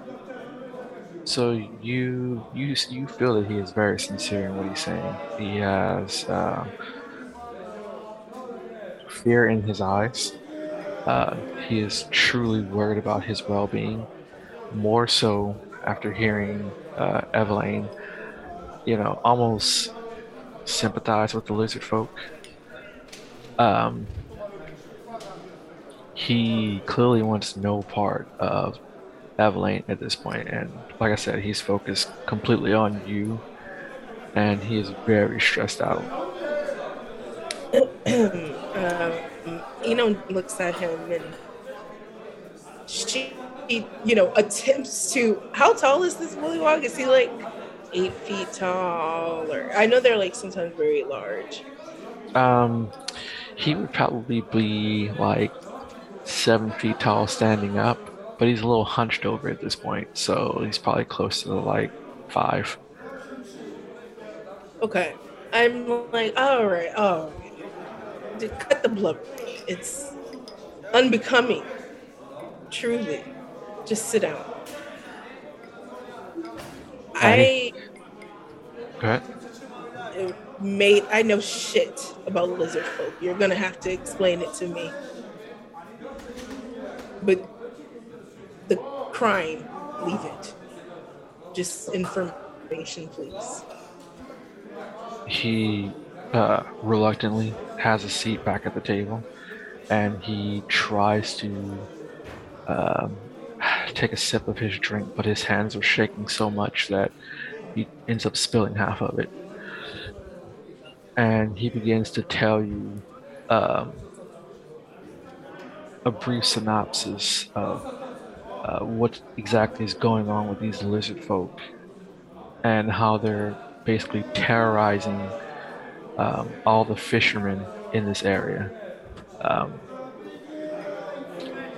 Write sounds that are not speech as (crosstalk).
so you you you feel that he is very sincere in what he's saying. He has uh, fear in his eyes. Uh, he is truly worried about his well-being, more so after hearing uh, Evelyn, you know, almost sympathize with the lizard folk. Um, he clearly wants no part of Evelyn at this point, and like I said, he's focused completely on you, and he is very stressed out. (clears throat) um, Eno looks at him and she, you know, attempts to. How tall is this bullywug? Is he like eight feet tall? Or I know they're like sometimes very large. Um, he would probably be like seven feet tall standing up, but he's a little hunched over at this point, so he's probably close to like five. Okay, I'm like, all right, all right, cut the blood. It's unbecoming. Truly, just sit down. I. Ahead. Mate, I know shit about lizard folk. You're gonna have to explain it to me. But the crime, leave it. Just information, please. He uh, reluctantly has a seat back at the table and he tries to um, take a sip of his drink, but his hands are shaking so much that he ends up spilling half of it. And he begins to tell you um, a brief synopsis of uh, what exactly is going on with these lizard folk and how they're basically terrorizing um, all the fishermen in this area. Um,